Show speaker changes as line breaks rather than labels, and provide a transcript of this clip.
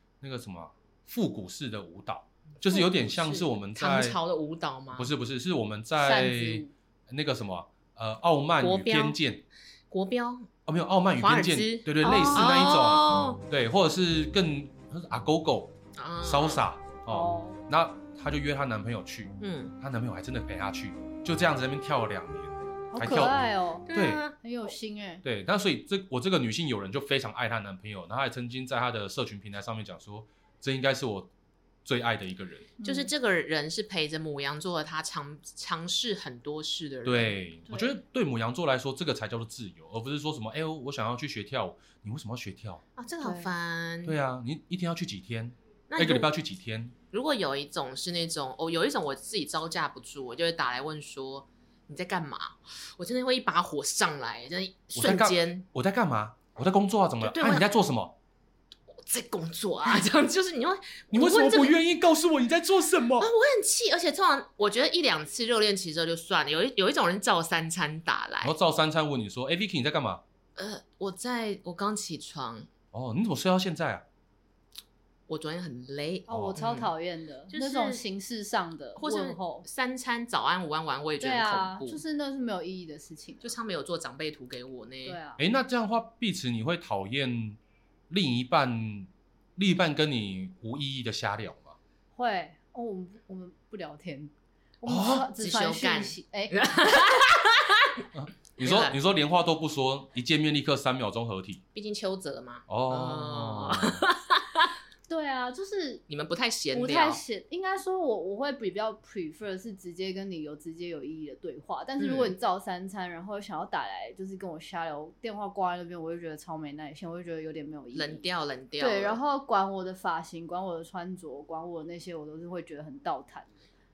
那个什么啊复古式的舞蹈，就是有点像是我们
哦唐
在
朝的舞蹈吗？
不是不是是我们
扇
在
子舞
那个什么啊呃《傲慢
国
与
标
偏见》
国标
哦，没有《傲慢与
华
偏
尔
见
兹》，
对对，
哦
类似那一种，
哦，
对，或者是更她是阿狗狗、
啊
潇，洒哦，
哦，
那她就约她男朋友去，
嗯，
她男朋友还真的陪她去，就这样子在那边跳了两年，
嗯
好
还
可
跳舞
爱哦、
对啊，
很有心哎、
对，那所以这我这个女性友人就非常爱她男朋友，然后她还曾经在她的社群平台上面讲说，这应该是我最爱的一个人。
嗯
就是这个人是陪着母羊座的他尝尝试很多事的人。，
对，我觉得对母羊座来说，这个才叫做自由，而不是说什么，哎、呦，我想要去学跳舞，你为什么要学跳舞？
啊，这个好烦。
对啊，你一天要去几天？
嗯那
一个
如
礼拜要去几天？
如果有一种是那种哦，有一种我自己招架不住，我就会打来问说你在干嘛？我真的会一把火上来，真的
我在
瞬
干
间
我在干嘛？我在工作啊，怎么了？
对对
啊，
我
你在做什么？
我在工作啊，这样就是你会
你为什么
问这个
不愿意告诉我你在做什么
啊，？我很气，而且通常我觉得一两次热恋期之后就算了，有一有一种人照三餐打来
然，后照三餐问你说，哎、v i c k y 你在干嘛？
呃，我在我刚起床，
哦，你怎么睡到现在啊？
我昨天很累，
哦，我超讨厌的、
嗯就是
那种形式上的
或是
问候，
三餐早安、午安、晚安，我也觉
对
得很
啊，
恐怖。
就是那是没有意义的事情、
就是他们有做长辈图给我呢，
对啊，
哎、那这样的话，碧池你会讨厌另一半，另一半跟你无意义的瞎聊吗？
会哦，我们不我们不聊天，我们
哦
只
只
传
修
讯
干
息， 哎、
你
没
说
有
你说连话都不说，一见面立刻三秒钟合体
毕竟邱泽嘛，
哦
哦。
对啊，就是
你们不太闲
不
聊
太闲，应该说我我会比较 prefer 是直接跟你有直接有意义的对话，但是如果
嗯
你照三餐，然后想要打来就是跟我瞎聊，电话挂在那边，我就觉得超没耐心，我就觉得有点没有意义。
冷掉冷掉了。
对，然后管我的发型，管我的穿着，管我那些，我都是会觉得很倒谈。